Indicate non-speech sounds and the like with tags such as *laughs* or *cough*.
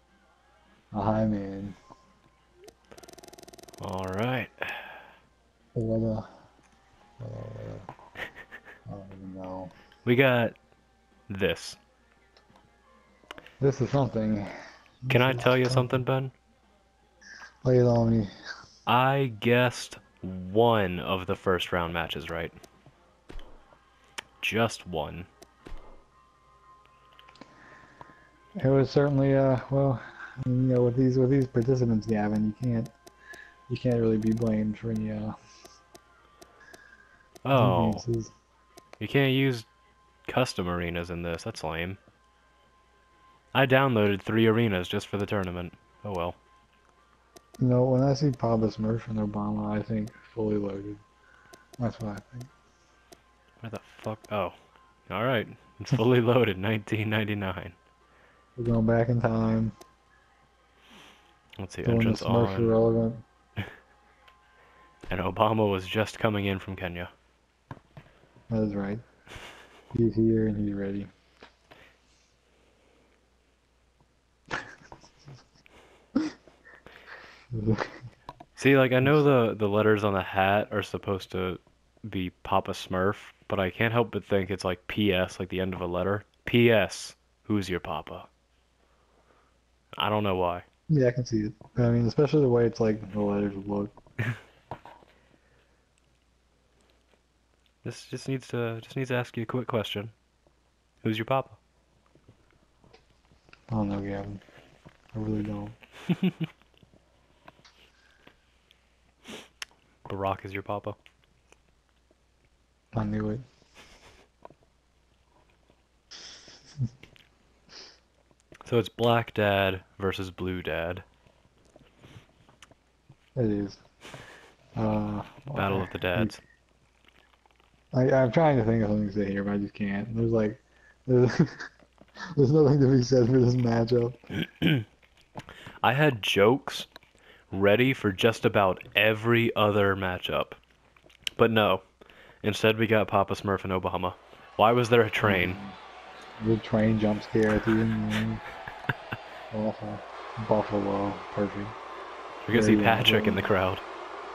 I'm in. All right. What a. What a, a I don't even know. We got this. This is something. Can I tell you something, Ben? Lay it on me. I guessed one of the first round matches right. Just one. It was certainly uh well, you know, with these with these participants, Gavin, you can't you can't really be blamed for any uh Oh, you can't use custom arenas in this. That's lame. I downloaded three arenas just for the tournament. Oh well. You know, when I see Papa Smurf and Obama, I think fully loaded. That's what I think. Where the fuck? Oh. Alright. It's fully *laughs* loaded, 1999. We're going back in time, Let's see, doing entrance on. irrelevant. *laughs* And Obama was just coming in from Kenya. That is right. He's here and he's ready. *laughs* See, like I know the the letters on the hat are supposed to be Papa Smurf, but I can't help but think it's like PS, like the end of a letter. PS, who's your papa? I don't know why. yeah, I can see it. I mean, especially the way it's like the letters look. *laughs* This just needs to just needs to ask you a quick question. Who's your papa? I don't know, Gavin. I really don't. *laughs* Barack is your papa. I knew it. So it's Black Dad versus Blue Dad. It is. Uh, Battle of the Dads. I, I'm trying to think of something to say here, but I just can't. There's like, there's, *laughs* there's nothing to be said for this matchup. *clears throat* I had jokes ready for just about every other matchup. But no. Instead we got Papa Smurf and Obama. Why was there a train? The train jump scare at the end. Awful. Buffalo. Perfect. We're gonna see Patrick in the crowd.